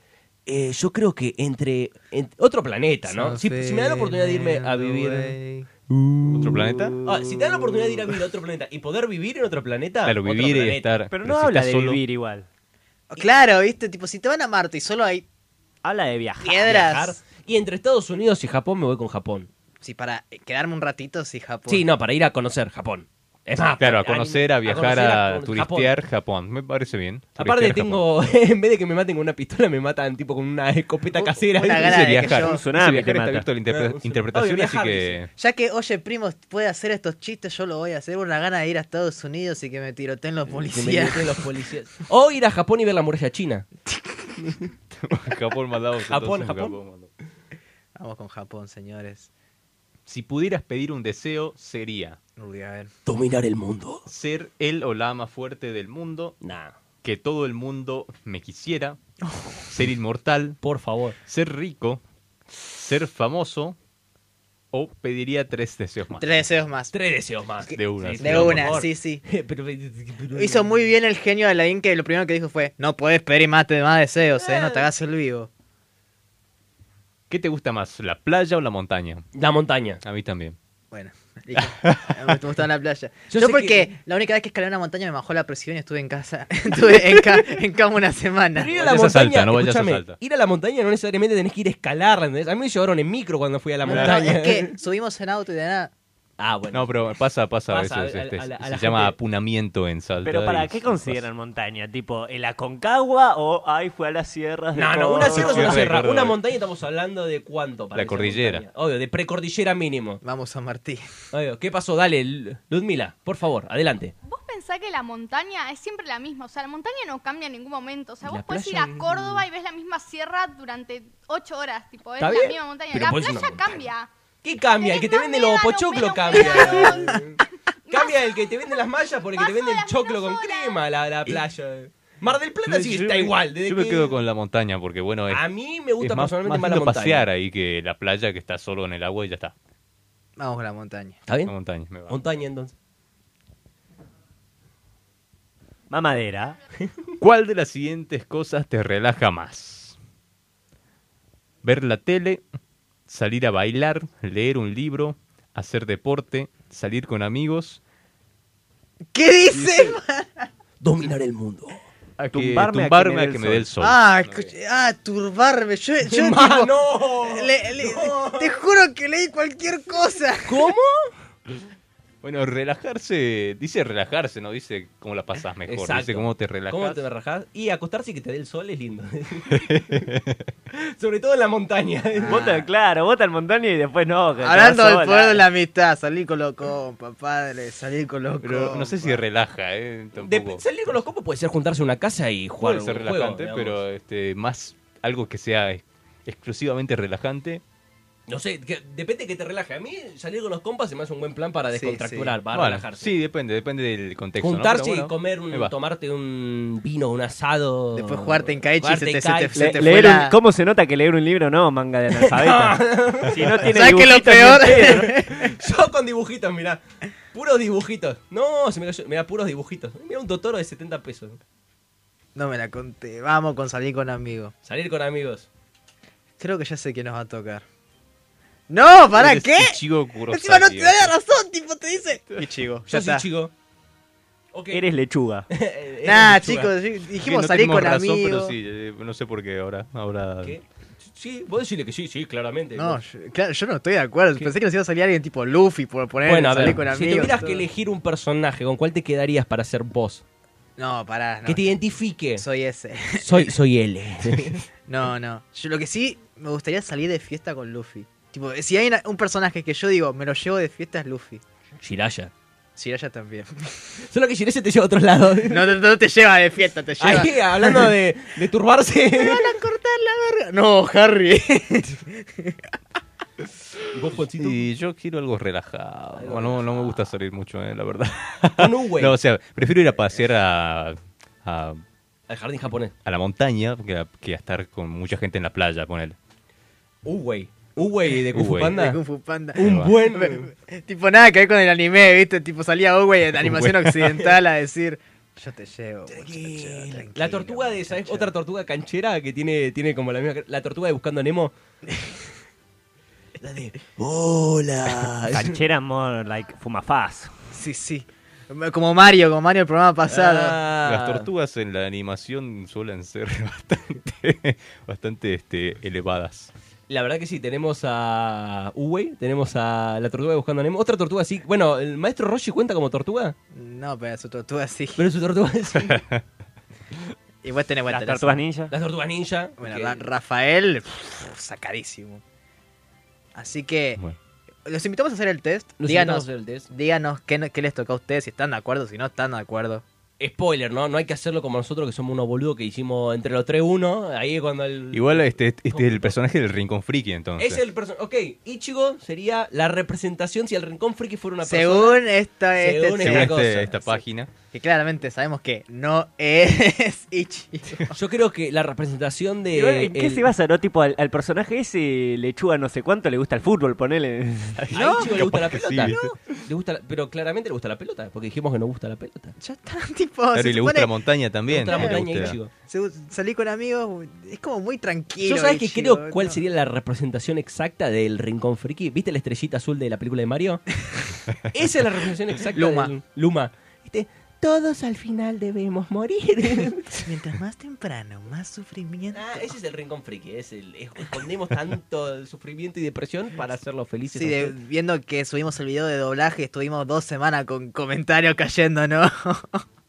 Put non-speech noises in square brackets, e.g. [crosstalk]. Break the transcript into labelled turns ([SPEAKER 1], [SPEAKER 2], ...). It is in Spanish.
[SPEAKER 1] Eh, yo creo que entre, ent- otro planeta, ¿no? Si, si me dan la oportunidad de irme a vivir.
[SPEAKER 2] ¿Otro planeta?
[SPEAKER 1] Ah, si te dan la oportunidad de ir a vivir a otro planeta y poder vivir en otro planeta.
[SPEAKER 2] Claro,
[SPEAKER 1] otro
[SPEAKER 2] vivir y
[SPEAKER 1] planeta.
[SPEAKER 2] estar.
[SPEAKER 3] Pero no
[SPEAKER 2] si
[SPEAKER 3] habla
[SPEAKER 2] estás
[SPEAKER 3] de
[SPEAKER 2] solo-
[SPEAKER 3] vivir igual.
[SPEAKER 4] Claro, viste, tipo, si te van a Marte y solo hay
[SPEAKER 3] Habla de viajar.
[SPEAKER 1] Viajar.
[SPEAKER 4] piedras.
[SPEAKER 1] Y entre Estados Unidos y Japón me voy con Japón.
[SPEAKER 4] Si para quedarme un ratito, pues, si Japón.
[SPEAKER 1] Sí, no, para ir a conocer Japón. Es más,
[SPEAKER 2] Claro, a
[SPEAKER 1] para-
[SPEAKER 2] conocer, a viajar,
[SPEAKER 1] conocer,
[SPEAKER 2] a,
[SPEAKER 1] con-
[SPEAKER 2] turistear
[SPEAKER 1] Japón.
[SPEAKER 2] Japón. Me parece bien.
[SPEAKER 1] Aparte
[SPEAKER 2] Turistear Japón.
[SPEAKER 1] tengo, [laughs] en vez de que me maten con una pistola, me matan tipo con una escopeta casera. [laughs]
[SPEAKER 4] una gana
[SPEAKER 2] Dice
[SPEAKER 4] de que
[SPEAKER 2] viajar.
[SPEAKER 4] yo-
[SPEAKER 2] Dice
[SPEAKER 3] Un tsunami
[SPEAKER 2] viajar
[SPEAKER 3] te
[SPEAKER 2] está
[SPEAKER 3] mata.
[SPEAKER 2] abierto a la interpre-
[SPEAKER 1] Ah, un tsunami.
[SPEAKER 2] interpretación,
[SPEAKER 1] Obvio,
[SPEAKER 2] así
[SPEAKER 1] viajar,
[SPEAKER 2] que.
[SPEAKER 4] Ya que, oye, primo, puede hacer estos chistes, yo lo voy a hacer. Una gana de ir a Estados Unidos y que me tiroteen los
[SPEAKER 1] Que me
[SPEAKER 4] policías.
[SPEAKER 1] meten los policías. O ir a Japón y ver la muralla china.
[SPEAKER 2] [laughs] Japón mandado.
[SPEAKER 1] Japón,
[SPEAKER 2] entonces,
[SPEAKER 1] Japón.
[SPEAKER 2] mandado.
[SPEAKER 4] Vamos con Japón, señores.
[SPEAKER 2] Si pudieras pedir un deseo, sería
[SPEAKER 4] Uy, a ver.
[SPEAKER 1] Dominar el mundo.
[SPEAKER 2] ser el o la más fuerte del mundo,
[SPEAKER 1] Nah.
[SPEAKER 2] que todo el mundo me quisiera,
[SPEAKER 1] [laughs]
[SPEAKER 2] ser inmortal,
[SPEAKER 1] Por favor.
[SPEAKER 2] ser rico, ser famoso, o pediría tres deseos más.
[SPEAKER 4] Tres deseos más.
[SPEAKER 1] Tres deseos más.
[SPEAKER 2] De una.
[SPEAKER 1] Sí,
[SPEAKER 2] sí,
[SPEAKER 4] De
[SPEAKER 2] por
[SPEAKER 4] una,
[SPEAKER 2] favor.
[SPEAKER 4] sí, sí.
[SPEAKER 1] [laughs] Pero- pero-
[SPEAKER 4] Hizo muy bien el genio de Alain que lo primero que dijo fue: No puedes pedir más, de- más deseos, eh. No te hagas el vivo.
[SPEAKER 2] ¿Qué te gusta más, la playa o la montaña?
[SPEAKER 1] La montaña.
[SPEAKER 2] A mí también.
[SPEAKER 4] [laughs] Bueno, listo. me gustaba la playa.
[SPEAKER 1] Yo
[SPEAKER 4] Yo,
[SPEAKER 1] sé
[SPEAKER 4] porque
[SPEAKER 1] que-
[SPEAKER 4] la única vez que escalé una montaña me bajó la presión y estuve en casa. [laughs] estuve en, ca- en cama una semana.
[SPEAKER 1] Pero ir a la
[SPEAKER 2] Vayas a
[SPEAKER 1] montaña,
[SPEAKER 2] Salta, no vayas a
[SPEAKER 1] escúchame,
[SPEAKER 2] Salta.
[SPEAKER 1] ir a la montaña no necesariamente tenés que ir a escalarla, ¿entendés? A mí me llevaron en micro cuando fui a la
[SPEAKER 4] No, no,
[SPEAKER 1] montaña.
[SPEAKER 4] es que [laughs] subimos en auto y de nada.
[SPEAKER 1] [laughs] Ah, bueno.
[SPEAKER 2] No, pero pasa, pasa,
[SPEAKER 1] Pasa,
[SPEAKER 2] a veces.
[SPEAKER 1] a- a-
[SPEAKER 2] este,
[SPEAKER 1] a la- a
[SPEAKER 2] se
[SPEAKER 1] la
[SPEAKER 2] llama
[SPEAKER 1] gente-
[SPEAKER 2] apunamiento en Salta.
[SPEAKER 3] Pero para
[SPEAKER 2] y
[SPEAKER 3] qué
[SPEAKER 2] sí, pasa.
[SPEAKER 3] consideran montaña, tipo el Aconcagua o ay fue a las sierras de
[SPEAKER 1] No, no,
[SPEAKER 3] Córdoba?
[SPEAKER 1] una sierra es una
[SPEAKER 2] Cierre de
[SPEAKER 1] sierra. Una
[SPEAKER 2] Córdoba.
[SPEAKER 1] montaña estamos hablando de cuánto para
[SPEAKER 2] La
[SPEAKER 1] esa
[SPEAKER 2] cordillera.
[SPEAKER 1] montaña. Obvio, de precordillera mínimo.
[SPEAKER 4] Vamos a Martí.
[SPEAKER 1] Obvio, ¿Qué pasó? Dale, L- Ludmila, por favor, adelante.
[SPEAKER 5] ¿Vos pensás pensás que la montaña es siempre la misma. O sea, la montaña no cambia en ningún momento. O sea,
[SPEAKER 1] Y la
[SPEAKER 5] vos podés ir
[SPEAKER 1] playa
[SPEAKER 5] a Córdoba y ves la misma sierra durante ocho horas. Tipo, es
[SPEAKER 1] Está
[SPEAKER 5] la
[SPEAKER 1] bien,
[SPEAKER 5] misma montaña.
[SPEAKER 1] pero
[SPEAKER 5] la
[SPEAKER 1] podés
[SPEAKER 5] playa
[SPEAKER 1] ir a una
[SPEAKER 5] cambia.
[SPEAKER 1] ¿Qué cambia? El que te vende los pochoclos cambia. Cambia el que te vende las mallas por el que te vende el choclo con crema la, la playa. Mar del Plata sí
[SPEAKER 2] Yo-
[SPEAKER 1] está igual. desde
[SPEAKER 2] Yo me
[SPEAKER 1] que-
[SPEAKER 2] quedo con la montaña porque, bueno, es,
[SPEAKER 1] A mí me gusta
[SPEAKER 2] es más,
[SPEAKER 1] personalmente
[SPEAKER 2] más
[SPEAKER 1] más la
[SPEAKER 2] lindo
[SPEAKER 1] montaña.
[SPEAKER 2] pasear ahí que la playa que está solo en el agua y ya está.
[SPEAKER 4] Vamos con la montaña.
[SPEAKER 1] ¿Está bien?
[SPEAKER 2] La montaña, me va.
[SPEAKER 1] Montaña entonces.
[SPEAKER 3] Mamadera.
[SPEAKER 2] ¿Cuál de las siguientes cosas te relaja más? Ver la tele, salir a bailar, leer un libro, hacer deporte, salir con amigos.
[SPEAKER 4] ¿Qué dice?
[SPEAKER 1] Dominar el mundo.
[SPEAKER 2] A que-
[SPEAKER 4] Tumbarme a que me
[SPEAKER 2] tumbarme, a
[SPEAKER 4] dé
[SPEAKER 2] que
[SPEAKER 4] el
[SPEAKER 2] me dé el
[SPEAKER 4] sol.
[SPEAKER 3] [laughs]
[SPEAKER 2] sol.
[SPEAKER 4] Ah, escuché- ah, turbarme. Yo, yo
[SPEAKER 1] Mano.
[SPEAKER 4] tipo, le- le- Te juro que leí cualquier cosa.
[SPEAKER 1] ¿Cómo?
[SPEAKER 2] Bueno, relajarse, dice relajarse, no dice cómo la pasás mejor, dice cómo te relajas.
[SPEAKER 1] ¿Cómo te relajas? Y acostarse y que te dé el sol es lindo. [laughs] Sobre todo en la montaña.
[SPEAKER 2] Ah,
[SPEAKER 3] Vota, claro, vota al montaña y después no. que te
[SPEAKER 4] Hablando
[SPEAKER 3] vas
[SPEAKER 4] del
[SPEAKER 3] sola.
[SPEAKER 4] poder de la amistad, salir con los compas, padre, salir con los
[SPEAKER 2] Pero no
[SPEAKER 4] compas.
[SPEAKER 2] sé si relaja, eh, tampoco.
[SPEAKER 1] salir con los copos puede ser juntarse en una casa y jugar
[SPEAKER 2] Puede ser
[SPEAKER 1] un juego,
[SPEAKER 2] relajante,
[SPEAKER 1] digamos.
[SPEAKER 2] pero este, más algo que sea ex- exclusivamente relajante.
[SPEAKER 1] No sé, que- depende que te relaje. A mí salir con los compas se me hace un buen plan para descontracturar, para
[SPEAKER 2] Bueno,
[SPEAKER 1] relajarse.
[SPEAKER 2] Sí, depende, depende del contexto. ¿no?
[SPEAKER 1] Juntarse
[SPEAKER 2] Pero
[SPEAKER 1] y
[SPEAKER 2] bueno,
[SPEAKER 1] comer,
[SPEAKER 2] ahí
[SPEAKER 1] un,
[SPEAKER 2] va.
[SPEAKER 1] tomarte un vino, un asado.
[SPEAKER 4] Después jugarte en caichi y
[SPEAKER 1] jugarte
[SPEAKER 4] se te-
[SPEAKER 1] en
[SPEAKER 4] se te-
[SPEAKER 1] caichi. [laughs]
[SPEAKER 4] se
[SPEAKER 3] Le- leer un- ¿Cómo se nota que leer un libro no, manga de analfabeta? si no tiene
[SPEAKER 1] ¿Sabes qué es lo
[SPEAKER 3] dibujitos ni
[SPEAKER 1] peor?
[SPEAKER 3] un
[SPEAKER 4] [laughs]
[SPEAKER 3] pedo,
[SPEAKER 1] Yo con dibujitos, mirá. Puros dibujitos. No, se me cayó. Mirá, puros dibujitos. Mirá un Totoro de 70 pesos.
[SPEAKER 4] No me la conté. Vamos con salir con amigos.
[SPEAKER 1] Salir con amigos.
[SPEAKER 4] Creo que ya sé que nos va a tocar. ¡No! ¿Para
[SPEAKER 1] Eres
[SPEAKER 4] qué?
[SPEAKER 1] Ichigo
[SPEAKER 2] Kurosaki,
[SPEAKER 4] Encima no te da
[SPEAKER 2] o sea.
[SPEAKER 4] razón, tipo, te dice. Ichigo.
[SPEAKER 1] Yo soy
[SPEAKER 4] está.
[SPEAKER 1] chico. Ok.
[SPEAKER 3] ¿no? Eres lechuga.
[SPEAKER 1] [laughs]
[SPEAKER 4] Nah,
[SPEAKER 1] Eres lechuga.
[SPEAKER 4] chicos, di- dijimos salir
[SPEAKER 2] tenemos
[SPEAKER 4] con amigos.
[SPEAKER 2] Pero sí, eh, no sé por qué ahora. ahora...
[SPEAKER 1] ¿Qué? Sí, vos decirle que sí, sí, claramente.
[SPEAKER 4] No, yo, claro, yo no estoy de acuerdo. Pensé que nos iba a salir alguien tipo Luffy por poner
[SPEAKER 1] bueno, a
[SPEAKER 4] salir
[SPEAKER 1] ver,
[SPEAKER 4] con amigos.
[SPEAKER 1] si tuvieras
[SPEAKER 4] todo.
[SPEAKER 1] que elegir un personaje, ¿con cuál te quedarías para ser vos?
[SPEAKER 4] No, pará. no.
[SPEAKER 1] Que te identifique.
[SPEAKER 4] Soy ese.
[SPEAKER 1] Soy, soy L.
[SPEAKER 4] No, no. Yo lo que sí me gustaría salir de fiesta con Luffy. Tipo, si hay una- un personaje que yo digo, me lo llevo de fiesta es Luffy.
[SPEAKER 1] [laughs] Jiraya.
[SPEAKER 4] Jiraiya también. [laughs]
[SPEAKER 1] Solo que Jiraya te lleva a otros [laughs] lados.
[SPEAKER 4] No, no, no te lleva de fiesta, te lleva.
[SPEAKER 1] Ahí, hablando de, de [laughs] turbarse.
[SPEAKER 4] Me van a cortar la verga. No, Harry. [laughs]
[SPEAKER 2] Y yo quiero algo relajado. Bueno, no- No, me gusta salir mucho, eh, la verdad.
[SPEAKER 1] [laughs] Con un güey.
[SPEAKER 2] No, o sea, prefiero ir a pasear a, a,
[SPEAKER 1] Al jardín japonés.
[SPEAKER 2] a la montaña que a, que a estar con mucha gente en la playa, ponele.
[SPEAKER 1] Uwey. Uwey de Kung Fu
[SPEAKER 2] Uwey.
[SPEAKER 1] Panda.
[SPEAKER 4] De Kung Fu Panda.
[SPEAKER 1] Un buen.
[SPEAKER 4] tipo, nada que ver con el anime, ¿viste? Tipo,
[SPEAKER 1] [laughs]
[SPEAKER 4] salía Uwe de animación
[SPEAKER 1] Uwe.
[SPEAKER 4] occidental a decir, yo te llevo. muchacho, tranquilo".
[SPEAKER 1] La tortuga de, ¿sabes? Otra tortuga canchera que tiene, tiene como la misma. La tortuga de Buscando a Nemo. La de. [laughs] ¡Hola!
[SPEAKER 3] Canchera more like fumafaz.
[SPEAKER 4] Sí, sí. Como Mario, como Mario el programa pasado.
[SPEAKER 1] Ah.
[SPEAKER 2] Las tortugas en la animación suelen ser [laughs] bastante, bastante este, elevadas.
[SPEAKER 1] La verdad que sí, tenemos a Uwey, tenemos a la tortuga de buscando a Nemo. Otra tortuga sí. Bueno, ¿el maestro Roshi cuenta como tortuga?
[SPEAKER 4] No, pero su tortuga sí.
[SPEAKER 1] Pero su
[SPEAKER 2] [laughs]
[SPEAKER 1] tortuga es.
[SPEAKER 4] Y vos tenés
[SPEAKER 3] Las
[SPEAKER 4] vuelta.
[SPEAKER 3] tortugas ninja.
[SPEAKER 1] Las tortugas ninja.
[SPEAKER 4] Bueno,
[SPEAKER 1] que-
[SPEAKER 4] Ra- Rafael, pff, sacadísimo. Así que
[SPEAKER 2] Bueno.
[SPEAKER 4] los invitamos a hacer el test.
[SPEAKER 1] Los invitamos a
[SPEAKER 4] díganos
[SPEAKER 1] hacer el test.
[SPEAKER 4] díganos qué, no- qué les toca a ustedes, si están de acuerdo, si no están de acuerdo.
[SPEAKER 1] Spoiler, ¿no? No hay que hacerlo como nosotros que somos unos boludos que hicimos entre los tres uno. Ahí es cuando el.
[SPEAKER 2] Igual este, este es el personaje del Rincón Friki, entonces.
[SPEAKER 1] Es el personaje. Ok, Ichigo sería la representación si el Rincón Friki fuera una persona.
[SPEAKER 4] Según esta, este
[SPEAKER 1] Según
[SPEAKER 2] Según
[SPEAKER 1] esta
[SPEAKER 4] test,
[SPEAKER 1] cosa.
[SPEAKER 2] este- esta página.
[SPEAKER 4] que claramente sabemos que no es [laughs] Ichigo.
[SPEAKER 1] Yo creo que la representación de.
[SPEAKER 3] Igual, ¿En qué
[SPEAKER 1] el-
[SPEAKER 3] se basa, no? Tipo, al, al personaje ese lechuga no sé cuánto le gusta el fútbol, ponele.
[SPEAKER 1] A Ichigo le gusta la
[SPEAKER 2] capaz que
[SPEAKER 1] pelota.
[SPEAKER 2] sí,
[SPEAKER 1] Le gusta la- Pero claramente le gusta la pelota, porque dijimos que no gusta la pelota.
[SPEAKER 4] Ya está, [laughs] tipo.
[SPEAKER 2] Claro,
[SPEAKER 4] se
[SPEAKER 2] y le
[SPEAKER 4] supone-
[SPEAKER 2] gusta la montaña también.
[SPEAKER 1] Otra
[SPEAKER 2] eh, le
[SPEAKER 1] montaña
[SPEAKER 2] gusta-
[SPEAKER 1] Ichigo.
[SPEAKER 4] se- Salí con amigos, es como muy tranquilo.
[SPEAKER 1] Yo sabes que
[SPEAKER 4] Ichigo,
[SPEAKER 1] creo cuál
[SPEAKER 4] ¿no?
[SPEAKER 1] sería la representación exacta del Rincón Friki. ¿Viste la estrellita azul de la película de
[SPEAKER 4] [laughs]
[SPEAKER 1] Mario? Esa es la representación exacta.
[SPEAKER 4] Luma.
[SPEAKER 1] del- Luma. Este, Todos al final debemos
[SPEAKER 4] [laughs]
[SPEAKER 1] morir.
[SPEAKER 4] Mientras más temprano, más sufrimiento.
[SPEAKER 1] Ah, ese es el Rincón Friki. Es el, es- escondemos tanto el sufrimiento y depresión para hacerlos felices.
[SPEAKER 4] Sí,
[SPEAKER 1] a
[SPEAKER 4] de-
[SPEAKER 1] ustedes.
[SPEAKER 4] viendo que subimos el video de doblaje, estuvimos dos semanas con comentarios cayendo, ¿no?